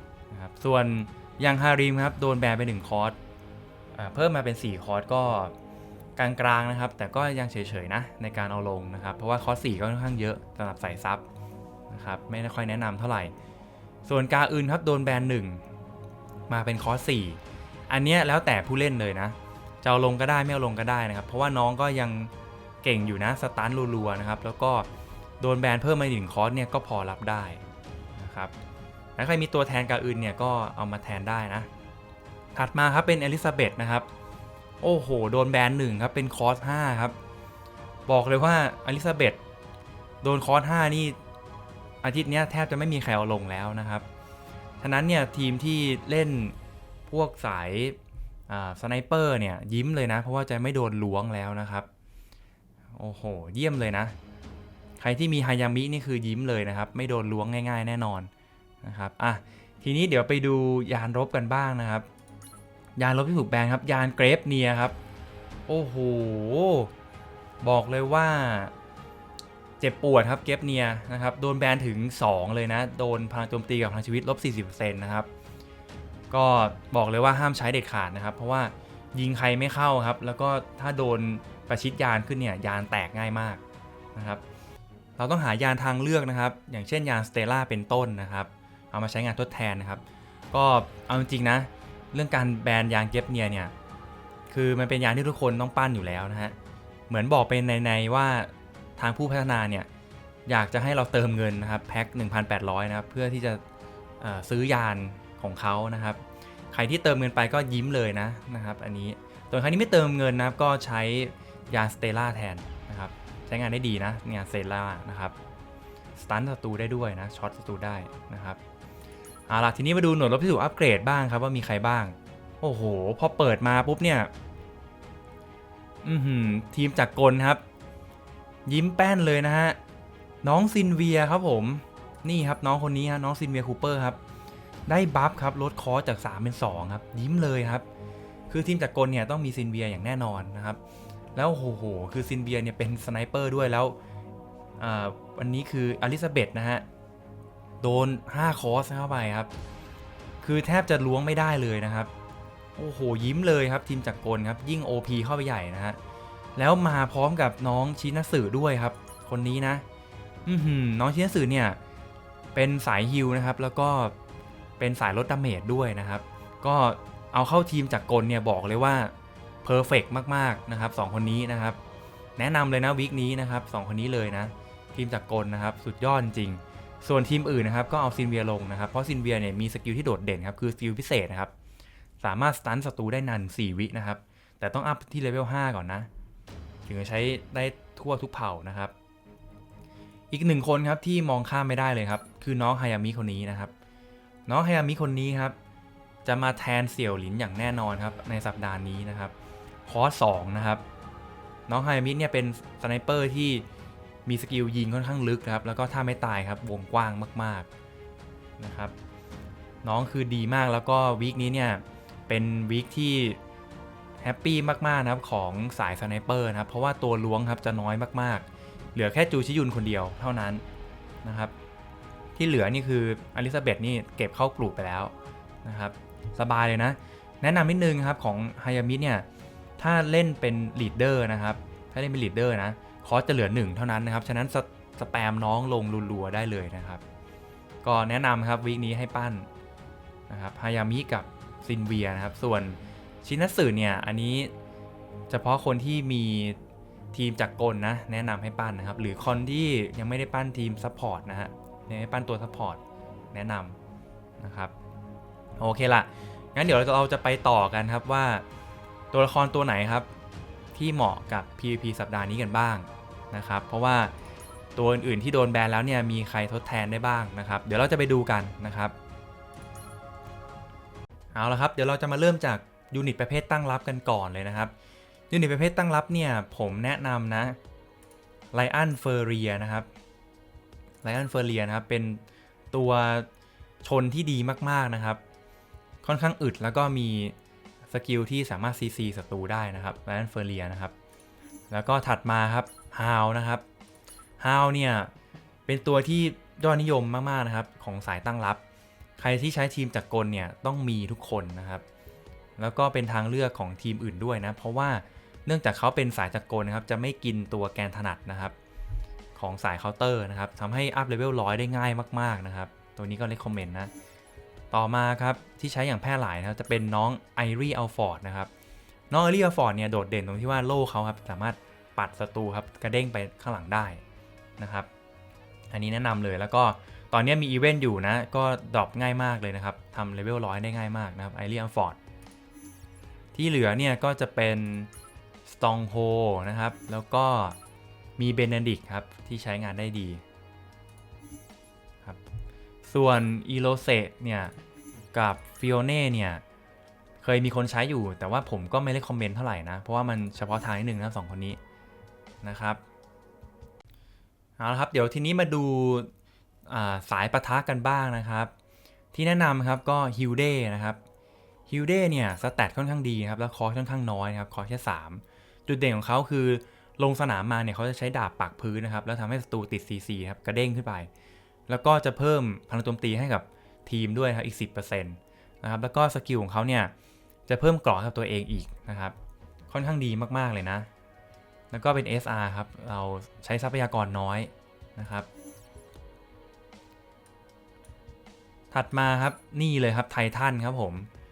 นะครับส่วนยังฮาริมครับโดนแบนไป1คอร์สอ่าเพิ่มมาเป็น 4 คอร์สก็กลางๆนะครับ แต่ก็ยังเฉยๆนะในการเอาลงนะครับ เพราะว่าคอร์ส4ก็ค่อนข้างเยอะสำหรับใส่ซับนะครับไม่ได้ค่อยแนะนำเท่าไหร่ ส่วนกาอื่นครับโดนแบน1มาเป็นคอร์ส4อันเนี้ยแล้วแต่ผู้เล่นเลยนะ จะเอาลงก็ได้ไม่เอาลงก็ได้นะครับ เพราะว่าน้องก็ยังเก่งอยู่นะสตันรัวๆนะครับ แล้วก็โดนแบนเพิ่มมาอีกหนึ่งคอร์สเนี่ยก็พอรับได้นะครับถ้าใครมีตัวแทนกาอื่นเนี่ยก็เอามาแทนได้นะ ถัดมาครับเป็นเอลิซาเบธนะครับ โอ้โห โดนแบนหนึ่งครับเป็นคอร์ส5ครับ บอกเลยว่าอลิซาเบธโดนคอร์ส5นี่อาทิตย์นี้แทบจะไม่มีใครเอาลงแล้วนะครับ ฉะนั้นเนี่ยทีมที่เล่นพวกสาย สไนเปอร์เนี่ยยิ้มเลยนะ เพราะว่าจะไม่โดนล้วงแล้วนะครับ โอ้โห เยี่ยมเลยนะ ใครที่มีฮายามินี่คือยิ้มเลยนะครับ ไม่โดนล้วงง่าย ๆ แน่นอนนะครับอะทีนี้เดี๋ยวไปดูยานรบกันบ้างนะครับ ยานรบที่ถูกแบนครับ ยานเกรฟเนียครับ โอ้โห บอกเลยว่าเจ็บปวดครับเกรฟเนียนะครับ โดนแบนถึง 2 เลยนะ โดนพลังโจมตีกับพลังชีวิตลบ40%นะครับ ก็บอกเลยว่าห้ามใช้เด็ดขาดนะครับ เพราะว่ายิงใครไม่เข้าครับ แล้วก็ถ้าโดนประชิดยานขึ้นเนี่ยยานแตกง่ายมากนะครับ เราต้องหายานทางเลือกนะครับ อย่างเช่นยานสเตล่าเป็นต้นนะครับ เอามาใช้งานทดแทนนะครับ ก็เอาจริงนะ เรื่องการแบนยางเก็บเนียเนี่ยคือมันเป็นยางที่ทุกคนต้องปั้นอยู่แล้วนะฮะ เหมือนบอกเป็นในๆว่าทางผู้พัฒนาเนี่ยอยากจะให้เราเติมเงินนะครับแพ็ค1,800 นะครับเพื่อที่จะซื้อยาน ของเขานะครับ ใครที่เติมเงินไปก็ยิ้มเลยนะนะครับ อันนี้ส่วนใครที่ไม่เติมเงินนะครับก็ใช้ยาสเตล่าแทนนะครับ ใช้งานได้ดีนะงานสเตล่านะครับสตันศัตรูได้ด้วยนะช็อตศัตรูได้นะครับเอาล่ะทีนี้มาดูหน่วยรบที่ถูกอัปเกรดบ้างครับว่ามีใครบ้าง โอ้โห พอเปิดมาปุ๊บเนี่ย อือหือทีมจากกลครับ ยิ้มแป้นเลยนะฮะ น้องซินเวียครับผม นี่ครับน้องคนนี้ฮะน้องซินเวียคูเปอร์ครับ ได้บัฟครับลดคอสจาก 3 เป็น 2 ครับ ยิ้มเลยครับ คือทีมจากกลเนี่ยต้องมีซินเวียอย่างแน่นอนนะครับ แล้วโอ้โหคือซินเวียเนี่ยเป็นสไนเปอร์ด้วยแล้วอ่าวันนี้คืออลิซาเบธนะฮะ โดน 5 คอสเข้าไปครับ คือแทบจะล้วงไม่ได้เลยนะครับ โอ้โห ยิ้มเลยครับทีมจากกลครับ ยิ่ง OP เข้าไปใหญ่นะฮะ แล้วมาพร้อมกับน้องชินัสึด้วยครับ คนนี้นะน้องชินัสึเนี่ยเป็นสายฮิลนะครับ แล้วก็ เป็นสายลดดาเมจด้วยนะครับ ก็เอาเข้าทีมจากกลเนี่ยบอกเลยว่าเพอร์เฟกมากๆนะครับสองคนนี้นะครับ แนะนำเลยนะวีคนี้นะครับสองคนนี้เลยนะ ทีมจากกลนะครับ สุดยอดจริง ส่วนทีมอื่นนะครับ ก็เอาซินเวียลงนะครับ เพราะซินเวียเนี่ยมีสกิลที่โดดเด่นครับ คือสกิลพิเศษนะครับ สามารถสตันศัตรูได้นาน 4 วินะครับ แต่ต้องอัพที่เลเวล5ก่อนนะ ถึงจะใช้ได้ทั่วทุกเผ่านะครับ อีกหนึ่งคนครับที่มองข้ามไม่ได้เลยครับ คือน้องไฮามิคนนี้นะครับ น้องไฮามิคนนี้ครับ จะมาแทนเสี่ยวหลินอย่างแน่นอนครับ ในสัปดาห์นี้นะครับคอสสองนะครับ น้องไฮามิเนี่ยเป็นสไนเปอร์ที่มีสกิลยิงค่อนข้างลึกครับ แล้วก็ถ้าไม่ตายครับวงกว้างมากๆนะครับ น้องคือดีมากแล้วก็วีคนี้เนี่ยเป็นวีคที่แฮปปี้มากๆนะครับของสายสไนเปอร์นะครับ เพราะว่าตัวล้วงครับจะน้อยมากๆ เหลือแค่จูชิยุนคนเดียวเท่านั้นนะครับ ที่เหลือนี่คืออลิซาเบธนี่เก็บเข้ากลุ่มไปแล้วนะครับสบายเลยนะ แนะนำนิดนึงครับของไฮยามิเนี่ยถ้าเล่นเป็นลีดเดอร์นะครับถ้าเล่นเป็นลีดเดอร์นะคอสจะเหลือ 1 เท่านั้นนะครับ ฉะนั้นสสแปมน้องลงรัวๆได้เลยนะครับ ก็แนะนำครับวีคนี้ให้ปั้นนะครับฮายามิกับซินเวียนะครับ ส่วนชินัสึเนี่ยอันนี้เฉพาะคนที่มีทีมจากกลนะ แนะนำให้ปั้นนะครับ หรือคนที่ยังไม่ได้ปั้นทีมซัพพอร์ตนะฮะ ยังไม่ปั้นตัวซัพพอร์ตแนะนำนะครับโอเคละงั้นเดี๋ยวเราจะไปต่อกันครับว่า ตัวละครตัวไหนครับ ที่เหมาะกับ PVP สัปดาห์นี้กันบ้างนะครับ เพราะว่าตัวอื่นๆที่โดนแบนแล้วเนี่ยมีใครทดแทนได้บ้างนะครับ เดี๋ยวเราจะไปดูกันนะครับเอาละครับเดี๋ยวเราจะมาเริ่มจากยูนิตประเภทตั้งรับกันก่อนเลยนะครับยูนิตประเภทตั้งรับเนี่ยผมแนะนำนะไลอันเฟอร์เรียนะครับ ไลอันเฟอร์เรียนะครับ เป็นตัวชนที่ดีมาก ๆ นะครับ ค่อนข้างอึดแล้วก็มีสกิลที่สามารถ CC ศัตรูได้นะครับไลอันเฟอร์เรียนะครับ แล้วก็ถัดมาครับฮาวนะครับฮาวเนี่ยเป็นตัวที่ยอดนิยมมากๆนะครับ ของสายตั้งรับ ใครที่ใช้ทีมจากกลเนี่ยต้องมีทุกคนนะครับ แล้วก็เป็นทางเลือกของทีมอื่นด้วยนะ เพราะว่าเนื่องจากเขาเป็นสายจักรกลนะครับ จะไม่กินตัวแกนถนัดนะครับ ของสายเคาน์เตอร์นะครับทำให้อัพเลเวลร้อยได้ง่ายมาก ๆ นะครับ ตัวนี้ก็เลคคอมเมนต์นะ ต่อมาครับ ที่ใช้อย่างแพร่หลายนะครับ จะเป็นน้องไอรีอัลฟอร์ดนะครับ น้องไอรีอัลฟอร์ดเนี่ย โดดเด่นตรงที่ว่าโล่เขาครับ สามารถปัดศัตรูครับ กระเด้งไปข้างหลังได้นะครับ อันนี้แนะนำเลยแล้วก็ตอนนี้มีอีเวนต์อยู่นะ ก็ดรอปง่ายมากเลยนะครับทำเลเวลร้อยได้ง่ายมากนะครับไอรีอัลฟอร์ดที่เหลือเนี่ยก็จะเป็น Stronghold นะครับ แล้วก็ มีเบน e ดิกครับ ที่ใช้งานได้ดีครับส่วนอีโ s เซเนี่ยกับฟิโอเน่เนี่ยเคยมีคนใช้อยู่ แต่ว่าผมก็ไม่ได้คอมเมนต์เท่าไหร่นะ เพราะว่ามันเฉพาะทางนิดนึงนะสองคนนี้นะครับเอาละครับเดี๋ยวทีนี้มาดูาสายปะทะกันบ้างนะครับ ที่แนะนำครับก็ฮิลเดนะครับฮิลเดเนี่ยสแตทค่อนข้างดีครับแล้วคอร์สค่อนข้างน้อยนะครับคอร์สแค่3จุดเด่นของเขาคือ ลงสนามมาเนี่ยเขาจะใช้ดาบปักพื้นนะครับ แล้วทำให้ศัตรูติด CC ครับกระเด้งขึ้นไป แล้วก็จะเพิ่มพลังโจมตีให้กับทีมด้วยครับอีก 10%นะครับแล้วก็สกิลของเขาเนี่ยจะเพิ่มเกราะกับตัวเองอีกนะครับ ค่อนข้างดีมากๆเลยนะ แล้วก็เป็น SR ครับ เราใช้ทรัพยากรน้อยนะครับ ถัดมาครับนี่เลยครับไททันครับผม